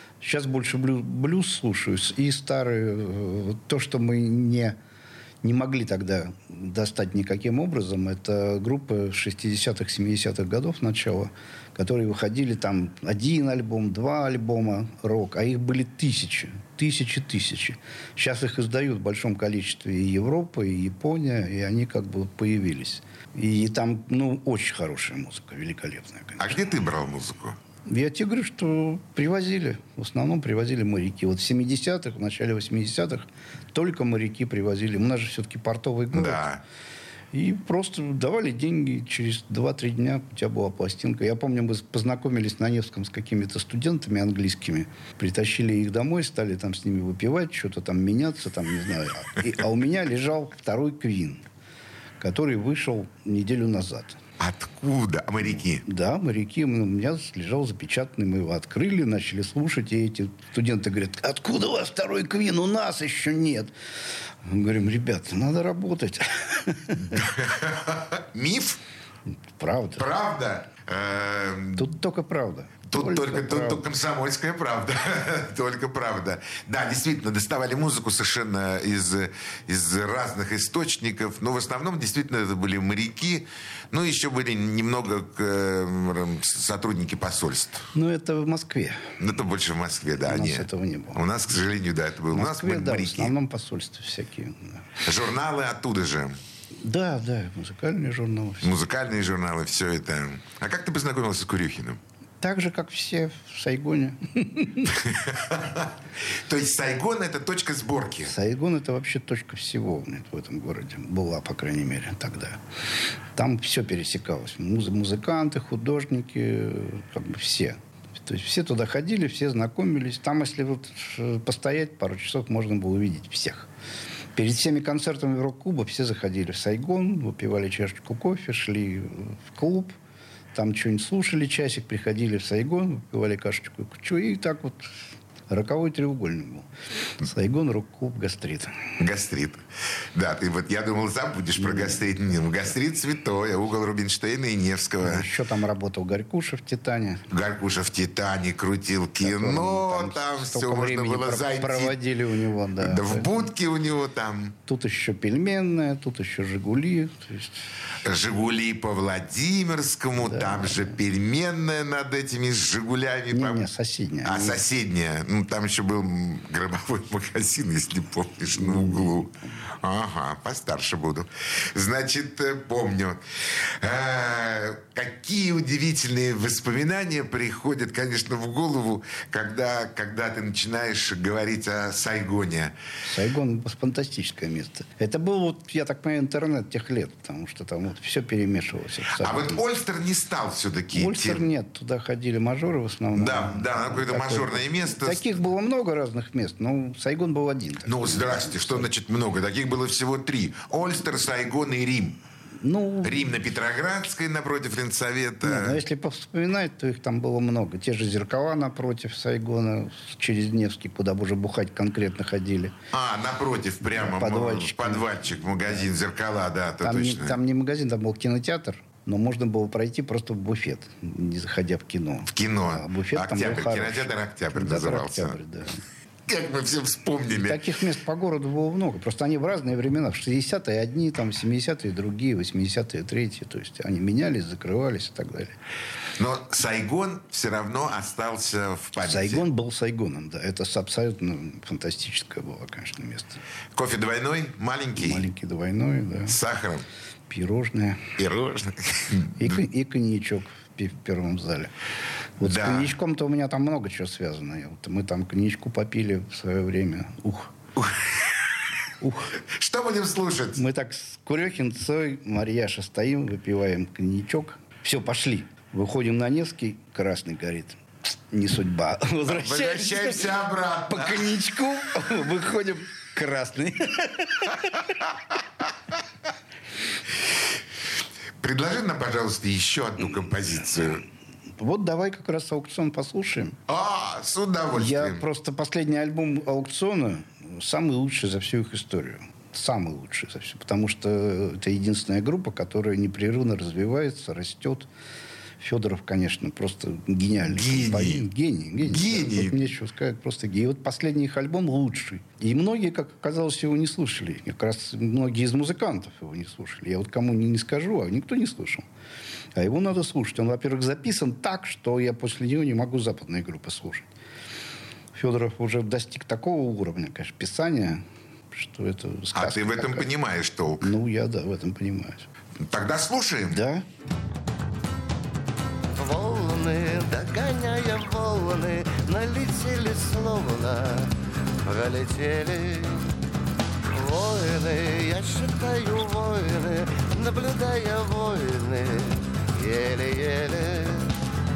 сейчас больше блю- блюз слушаю. И старые, э, то, что мы не не могли тогда достать никаким образом. Это группа 60-х, 70-х годов начала, которые выходили там один альбом, два альбома рок, а их были тысячи, тысячи, тысячи. Сейчас их издают в большом количестве и Европа, и Япония, и они как бы появились. И там, ну, очень хорошая музыка, великолепная, конечно. А где ты брал музыку? Я тебе говорю, что привозили. В основном привозили моряки. Вот в 70-х, в начале 80-х только моряки привозили. У нас же все-таки портовый город. Да. И просто давали деньги. Через 2-3 дня у тебя была пластинка. Я помню, мы познакомились на Невском с какими-то студентами английскими. Притащили их домой, стали там с ними выпивать, что-то там меняться, там, не знаю. И- а у меня лежал второй Квин, который вышел неделю назад. Откуда? А моряки? Да, моряки. У меня лежал запечатанный, мы его открыли, начали слушать, и эти студенты говорят, откуда у вас второй Квин? У нас еще нет. Мы говорим, ребят, надо работать. Миф? Правда. Правда? Эм, Тут только правда. Тут только, правда. тут комсомольская правда. только правда. Да, действительно, доставали музыку совершенно из, из разных источников. Но в основном, действительно, это были моряки. Ну, еще были немного э, сотрудники посольств. Ну, это в Москве. Но это больше в Москве, да. У нас они- этого не было. У нас, к сожалению, да, это было. В У нас Москве, были да, в моряки. основном посольства всякие. да. Журналы оттуда же. Да, да, музыкальные журналы. всё. Музыкальные журналы, все это. А как ты познакомился с Курюхиным? Так же, как все в Сайгоне. То есть Сайгон это точка сборки. Сайгон это вообще точка всего в этом городе. Была, по крайней мере, тогда. Там все пересекалось. Муз- музыканты, художники, как бы все. То есть все туда ходили, все знакомились. Там, если вот э, постоять пару часов, можно было увидеть всех. Перед всеми концертами рок-клуба все заходили в Сайгон, выпивали чашечку кофе, шли в клуб, там что-нибудь слушали часик, приходили в Сайгон, выпивали кашечку кучу, и так вот роковой треугольник был. Сайгон, рок-клуб, гастрит. Гастрит. Да, ты вот, я думал, забудешь про гастрит. Не, ну, Гастрит святой, а угол Рубинштейна и Невского. Еще там работал Горькуша в «Титане». Гаркуша в «Титане» крутил кино, которым там, все можно было про- зайти. проводили у него, да. Да в будке у него там Тут еще пельменная, тут еще «Жигули». То есть «Жигули» по Владимирскому, там же пельменная над этими «Жигулями». Не, по- не, соседняя. А Не- соседняя. Ну, там еще был гробовой магазин, если помнишь, на углу. Ага, постарше буду. Значит, э, помню. Э, Какие удивительные воспоминания приходят, конечно, в голову, когда, когда ты начинаешь говорить о Сайгоне. Сайгон – фантастическое место. Это был, вот, я так понимаю, интернет тех лет, потому что там вот все перемешивалось. А вот Ольстер не стал все-таки Ольстер нет, туда ходили мажоры в основном. Да, да, какое-то Такое- мажорное место. Таких было много разных мест, но Сайгон был один. Ну, здрасте, что значит много? Таких было всего три. Ольстер, Сайгон и Рим. Ну, Рим на Петроградской напротив Не, Ленсовета. ну, если вспоминать, то их там было много. Те же зеркала напротив Сайгона, через Невский, куда бы уже бухать конкретно ходили. А, напротив, прямо Подвальчик. подвальчик, магазин, зеркала, да, то Там не, точно. там не магазин, там был кинотеатр, но можно было пройти просто в буфет, не заходя в кино. В кино. А буфет там был Октябрь, кинотеатр «Октябрь» Кинотеатр назывался. «Октябрь», да. Как мы все вспомнили. Таких мест по городу было много. Просто они в разные времена. В 60-е одни, там, в 70-е другие, 80-е третьи. То есть они менялись, закрывались и так далее. Но Сайгон все равно остался в памяти. Сайгон был Сайгоном, да. Это абсолютно фантастическое было, конечно, место. Кофе двойной, маленький, Маленький двойной, да. с сахаром, Пирожное. пирожный. И, и коньячок в первом зале. Вот Да. с коньячком-то у меня там много чего связано. Вот мы там коньячку попили в свое время. Ух. Ух. Что будем слушать? Мы так с Курехин, Цой, Марьяша стоим, выпиваем коньячок. Все, пошли. Выходим на Невский, красный горит. Не судьба. Возвращаемся, Возвращаемся обратно. по коньячку, выходим красный. Предложи нам, пожалуйста, еще одну композицию. Вот давай как раз аукцион послушаем. А, с Я удовольствием. просто последний альбом аукциона самый лучший за всю их историю. Самый лучший за всю. Потому что это единственная группа, которая непрерывно развивается, растет. Федоров, конечно, просто гениальный. Гений. Гений. Гений. Гений. Да, вот нечего сказать, просто гений. Вот последний их альбом лучший. И многие, как оказалось, его не слушали. Как раз многие из музыкантов его не слушали. Я вот кому не, не скажу, а никто не слышал. А его надо слушать. Он, во-первых, записан так, что я после него не могу западные группы слушать. Федоров уже достиг такого уровня, конечно, писания, что это А сказка ты в этом какая-то. понимаешь толк. Ну, я, да, в этом понимаю. Тогда слушаем. Да? Волны, догоняя волны, налетели словно пролетели. Войны, я считаю войны, наблюдая войны, еле-еле.